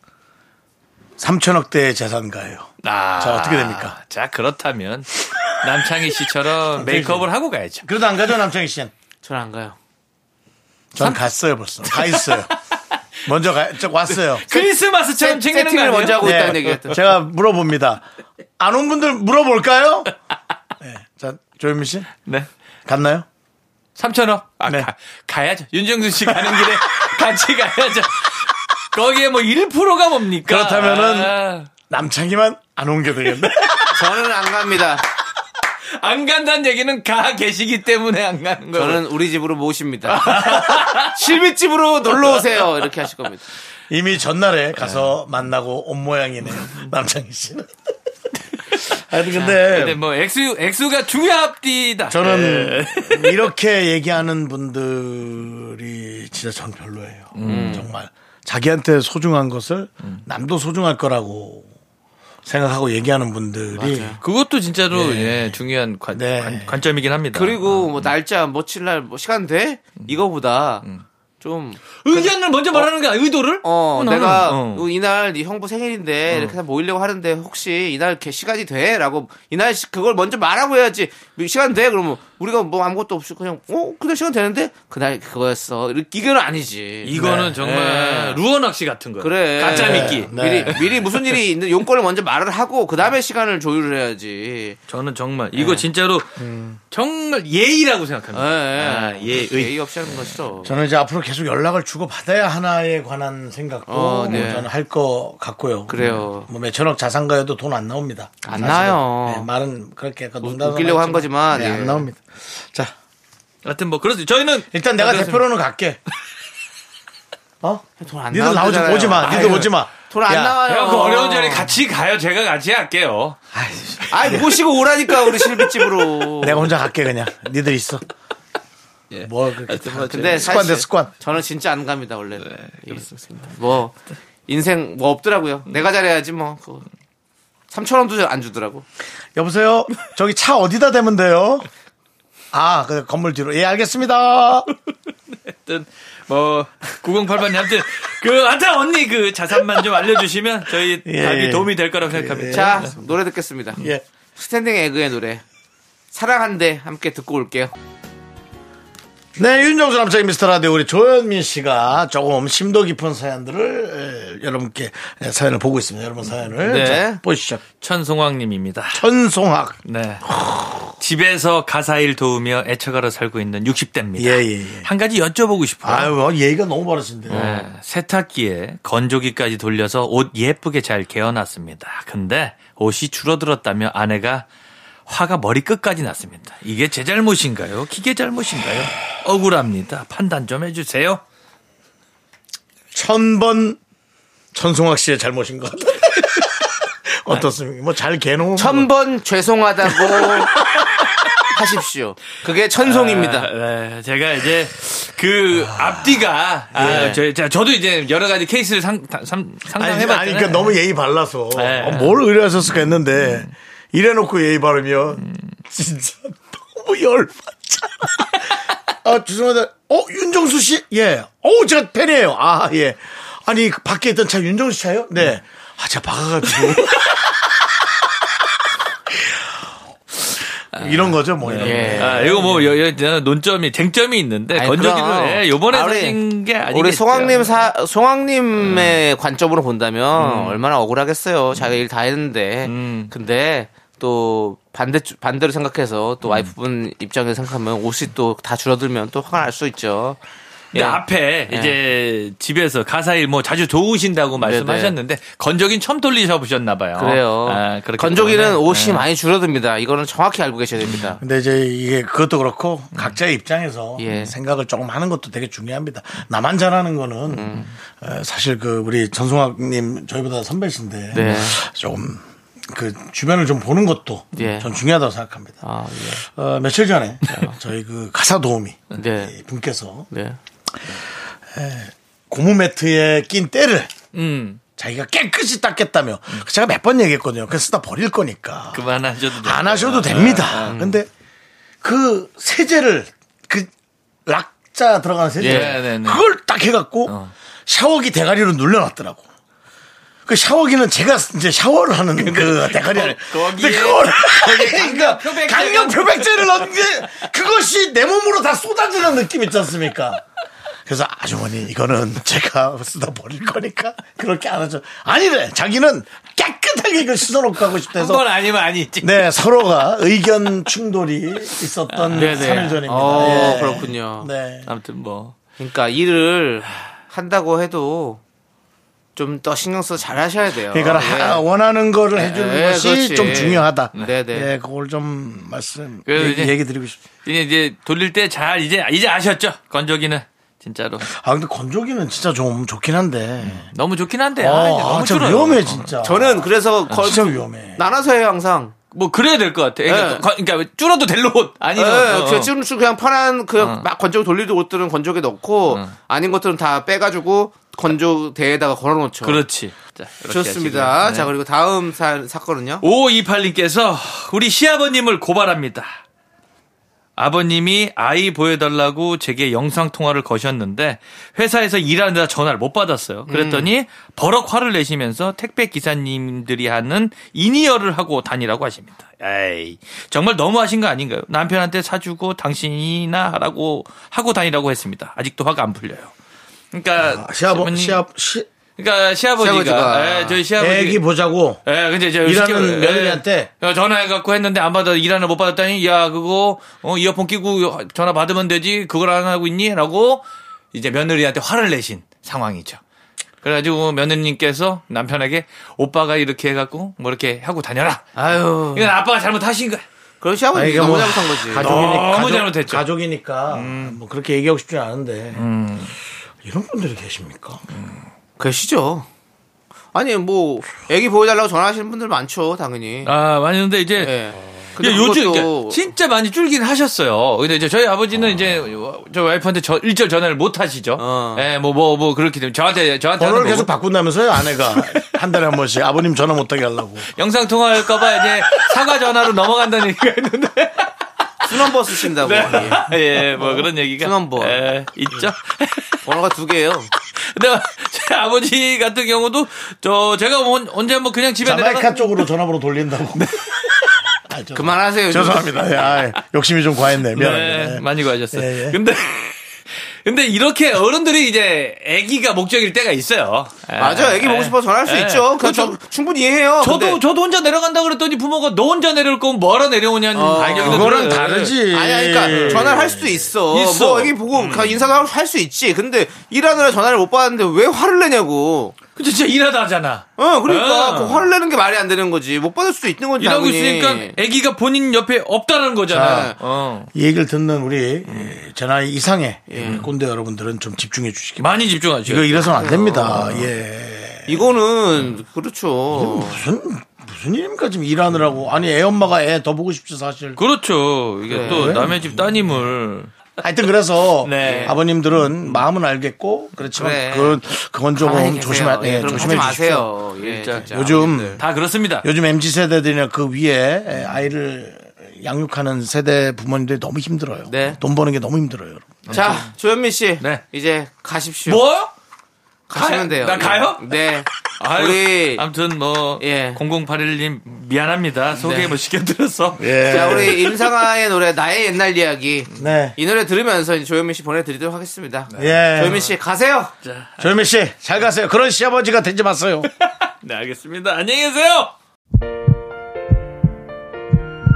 3천억 대의 재산가예요. 아, 자, 어떻게 됩니까? 자 그렇다면 남창희 씨처럼 메이크업을 하고 가야죠. 그래도 안 가죠 남창희 씨는? 저는 안 가요. 전 갔어요 벌써. 가 있어요. 먼저 가, 저 왔어요. 크리스마스처럼 챙기는 거 세팅을 아니에요? 먼저 하고 네. 있다는 얘기였던. 제가 물어봅니다. 안 온 분들 물어볼까요? 네. 자, 조현민 씨 네. 갔나요? 3천억? 아, 네. 가, 가야죠. 윤정수 씨 가는 길에 같이 가야죠. 거기에 뭐 1%가 뭡니까? 그렇다면은 아, 남창희만 안온게 되겠네. 저는 안 갑니다. 안 간다는 얘기는 가 계시기 때문에 안 가는 거예요. 저는 우리 집으로 모십니다. 실비집으로 놀러 오세요. 이렇게 하실 겁니다. 이미 전날에 가서 만나고 온 모양이네요. 남창희 씨는. 하여튼 근데 근데 뭐 액수 액수가 중요합디다. 저는 이렇게 얘기하는 분들이 진짜 전 별로예요. 음. 정말 자기한테 소중한 것을 남도 소중할 거라고 생각하고 얘기하는 분들이 그것도 진짜로 예, 중요한 관, 네. 점이긴 합니다. 그리고 뭐 날짜 며칠 날 뭐 시간 돼? 이거보다 좀 의견을 먼저 말하는 게 아니라 의도를? 어, 나는, 내가 어. 이날 네 형부 생일인데 이렇게 해서 모이려고 하는데 혹시 이날 이렇게 시간이 돼? 라고 이날 시- 그걸 먼저 말하고 해야지 시간 돼? 그러면 우리가 뭐 아무것도 없이 그냥 어? 그날 시간 되는데? 그날 그거였어. 이거는 아니지. 이거는 네. 정말 네. 루어 낚시 같은 거예요. 그래. 가짜 미끼. 네. 미리 미리 무슨 일이 있는 용건을 먼저 말을 하고 그 다음에 시간을 조율을 해야지. 저는 정말 이거 진짜로 정말 예의라고 생각합니다. 예, 아, 예. 예의. 예의 없이 하는 것이죠. 저는 이제 앞으로 계속 연락을 주고 받아야 하나에 관한 생각도 어, 네. 뭐 저는 할 것 같고요. 그래요. 뭐 몇천억 자산가여도 돈 안 나옵니다. 안 사실은. 나요. 네, 말은 그렇게 약간 웃- 농담으로 웃기려고 한 거지만, 네, 예. 안 나옵니다. 자, 하여튼 뭐 그렇습니다. 저희는 일단 내가 아, 그렇습니다. 대표로는 갈게. 어? 돈안 니들 나오지 오지 마. 니들 오지 마. 돈안 야, 나와요. 형, 그 어려운 자리 같이 가요. 제가 같이 할게요. 아이 모시고 오라니까 우리 실비집으로. 내가 혼자 갈게 그냥. 니들 있어. 예. 뭐 그렇게 다 근데 습관 대 습관. 저는 진짜 안 갑니다 원래. 는 그렇습니다. 뭐 인생 뭐 없더라고요. 내가 잘해야지 뭐. 그거. 3천 원도 안 주더라고. 여보세요. 저기 차 어디다 대면 돼요? 아, 그 건물 뒤로. 예, 알겠습니다. 하여튼 뭐 9088님 하여튼 그 하여튼 언니 그 자산만 좀 알려주시면 저희 예. 답이 도움이 될 거라고 생각합니다. 자 노래 듣겠습니다. 예. 스탠딩 에그의 노래 사랑한대 함께 듣고 올게요. 네, 윤정수 남창희 미스터 라디오 우리 조현민 씨가 조금 심도 깊은 사연들을 에, 여러분께 에, 사연을 보고 있습니다. 여러분 사연을 네. 자, 보시죠. 천송왕님입니다. 천송학. 네. 집에서 가사일 도우며 애처가로 살고 있는 60대입니다. 예, 예, 예. 한 가지 여쭤보고 싶어요. 아유, 뭐 예의가 너무 바르신데. 네, 세탁기에 건조기까지 돌려서 옷 예쁘게 잘 개어놨습니다. 근데 옷이 줄어들었다며 아내가 화가 머리 끝까지 났습니다. 이게 제 잘못인가요? 기계 잘못인가요? 억울합니다. 판단 좀 해주세요. 천번 천송학 씨의 잘못인 것 같아요. 어떻습니까? 뭐 잘 개놓으면. 천번 죄송하다고 하십시오. 그게 천송입니다. 아, 네, 제가 이제 그 앞뒤가 아, 예. 저, 저- 저도 이제 여러 가지 케이스를 상, 상, 아니, 상담해봤잖아요. 아니, 그러니까 너무 예의 발라서 네. 어, 뭘 의뢰하셨을까 했는데 이래놓고 예의 바르면 진짜 너무 열받잖아. 아 죄송합니다. 어 윤정수 씨? 예. 어 제가 팬이에요. 아 예. 아니 그 밖에 있던 차 윤정수 차요? 네. 아 제가 박아가지고. 이런 거죠, 뭐. 이런 예. 거. 아, 이거 뭐, 여, 여, 논점이, 쟁점이 있는데, 아니, 건조기를. 예, 요번에 아, 우리- 사신 게 아니겠죠. 우리 송황님 사, 송황님의 관점으로 본다면 얼마나 억울하겠어요. 자기가 일 다 했는데. 음. 근데 또 반대, 반대로 생각해서 또 와이프분 입장에서 생각하면 옷이 또 다 줄어들면 또 화가 날 수 있죠. 근데 예. 앞에 예. 이제 집에서 가사일 뭐 자주 도우신다고 말씀하셨는데 건조기는 처음 돌리셔 보셨나 봐요. 그래요. 아, 건조기는 때문에. 옷이 예. 많이 줄어듭니다. 이거는 정확히 알고 계셔야 됩니다. 근데 이제 이게 그것도 그렇고 각자의 입장에서 예. 생각을 조금 하는 것도 되게 중요합니다. 나만 잘하는 거는 음. 어, 사실 그 우리 전송학님 저희보다 선배신데 네. 조금 그 주변을 좀 보는 것도 예. 전 중요하다고 생각합니다. 아, 예. 어, 며칠 전에 저희 그 가사 도우미 네. 분께서 네. 고무 매트에 낀 때를 음, 자기가 깨끗이 닦겠다며 제가 몇 번 얘기했거든요. 그래서 쓰다 버릴 거니까 그만하셔도. 안 하셔도 됩니다. 근데 그 세제를 그 락자 들어가는 세제 예, 네, 네. 그걸 딱 해갖고 어. 샤워기 대가리로 눌려놨더라고. 그 샤워기는 제가 이제 샤워를 하는 그 대가리를 거기에- 근데 그걸 그러니까 강력 표백제를 넣는 게 그것이 내 몸으로 다 쏟아지는 느낌 있지 않습니까? 그래서 아주머니 이거는 제가 쓰다 버릴 거니까 그렇게 안 하죠. 아니래 자기는 깨끗하게 이걸 씻어놓고 가고 해서 한번 아니면 아니지. 네, 서로가 의견 충돌이 있었던 네네. 3일 전입니다. 어, 예. 그렇군요. 네. 아무튼 뭐. 그러니까 일을 한다고 해도 좀 더 신경 써서 잘 하셔야 돼요. 그러니까 예. 하- 원하는 거를 해주는 네, 것이 그렇지. 좀 중요하다. 네네. 네, 그걸 좀 말씀 얘기, 얘기 드리고 싶습니다. 이제, 돌릴 때 잘 이제 이제 아셨죠? 건조기는 진짜로 아 근데 건조기는 진짜 좀 좋긴 한데. 너무 좋긴 한데 어, 아, 아, 너무 진짜 줄어요. 위험해 진짜. 저는 그래서 거, 진짜 위험해. 나눠서 해요 항상. 뭐 그래야 될 것 같아. 그러니까, 네. 거- 그러니까 줄어도 될 옷 아니면 예, 어, 그 지금 그냥 편한 그막 건조기 돌리는 옷들은 건조기에 넣고 아닌 것들은 다 빼가지고 건조대에다가 걸어놓죠. 그렇지. 자, 좋습니다. 네. 자 그리고 다음 사, 사건은요. 5528님께서 우리 시아버님을 고발합니다. 아버님이 아이 보여달라고 제게 영상통화를 거셨는데 회사에서 일하느라 전화를 못 받았어요. 그랬더니 버럭 화를 내시면서 택배 기사님들이 하는 인이어를 하고 다니라고 하십니다. 에이, 정말 너무하신 거 아닌가요? 남편한테 사주고 당신이나 하라고 하고 다니라고 했습니다. 아직도 화가 안 풀려요. 그러니까 아, 시아버 시아 시 그러니까 시아버지가, 시아버지가 예, 저희 시아버지 애기 보자고 예, 근데 저 일하는 시켜- 며느리한테? 예, 전화해 갖고 했는데 안 받아 일하는 못 받았다니 야 그거 어, 이어폰 끼고 전화 받으면 되지 그걸 안 하고 있니?라고 이제 며느리한테 화를 내신 상황이죠. 그래가지고 며느리님께서 남편에게 오빠가 이렇게 해갖고 뭐 이렇게 하고 다녀라. 아유. 이건 아빠가 잘못하신 거야. 그럼 시아버지 아니, 너무 뭐 잘못한 거지. 가족이니까 너무 잘못했죠. 가족이니까 뭐 그렇게 얘기하고 싶지 않은데 이런 분들이 계십니까? 계시죠. 아니 뭐 애기 보여달라고 전화하시는 분들 많죠, 당연히. 아 많은데 이제 예. 근데 예, 요즘 그것도- 그러니까 진짜 많이 줄긴 하셨어요. 근데 이제 저희 아버지는 이제 저 와이프한테 저 일절 전화를 못 하시죠. 어. 예, 뭐뭐 뭐 그렇기 때문에 저한테 저한테 번호를 계속. 바꾼다면서요 아내가 한 달에 한 번씩 아버님 전화 못 하게 하려고 영상 통화할까봐 이제 사과 전화로 넘어간다는 얘기가 있는데. 수넘버 쓰신다고. 예. 예, 뭐 그런 얘기가. 수넘버. 예, 있죠. 번호가 두 개예요. 근데 제 아버지 같은 경우도 저 제가 뭐 언제 한번 그냥 집에 자메이카 내려가 쪽으로 전화번호 돌린다고 아, 죄송- 그만하세요. 죄송합니다 예, 아, 욕심이 좀 과했네 미안합니다 네, 예. 많이 구하셨어요. 예, 예. 근데 근데 이렇게 어른들이 이제 아기가 목적일 때가 있어요. 예. 맞아, 애기 보고 예. 싶어서 전화할 수 예. 있죠. 그렇죠. 저, 충분히 이해해요. 저도 근데- 저도 혼자 내려간다 그랬더니 부모가 너 혼자 내려올 거면 뭐하러 내려오냐는 어, 그거랑 들어요. 다르지. 아니, 아니, 그러니까 전화를 할 수도 있어. 있어. 뭐 애기 보고 가- 인사도 할 수 있지. 근데 일하느라 전화를 못 받았는데 왜 화를 내냐고. 근데 진짜 일하다 하잖아. 어, 그러니까 어. 그 화를 내는 게 말이 안 되는 거지. 못 받을 수도 있는 거지. 일하고 당연히. 있으니까 아기가 본인 옆에 없다는 거잖아. 자. 어. 이 얘기를 듣는 우리 예, 제 나이 이상의 우리 꼰대 여러분들은 좀 집중해 주시기 바랍니다. 많이 집중하죠. 이거 이래서는 안 됩니다. 예. 이거는 그렇죠. 무슨 무슨 일입니까 지금 일하느라고 아니 애 엄마가 애 더 보고 싶죠 사실. 그렇죠. 이게 그래. 또 남의 집 따님을 하여튼 그래서 네. 아버님들은 마음은 알겠고 그렇지만 그래. 그건 그건 조금. 조심하 예, 예, 조심해. 마세요. 예, 진짜. 진짜. 요즘 아버님들. 다 그렇습니다. 요즘 mz 세대들이나 그 위에 아이를 양육하는 세대 부모님들이 너무 힘들어요. 네. 돈 버는 게 너무 힘들어요. 여러분. 자, 조현민 씨. 네. 이제 가십시오. 뭐? 가시면 가- 돼요. 나 가요? 네. 아유, 우리 아무튼 뭐 예. 0081님 미안합니다. 소개 네. 못 시켜드려서. 예. 자, 우리 임상아의 노래 나의 옛날 이야기. 네. 이 노래 들으면서 조현민 씨 보내드리도록 하겠습니다. 예. 조현민 씨 가세요. 조현민 씨, 잘 가세요. 그런 시아버지가 되지 마세요. 네, 알겠습니다. 안녕히 계세요.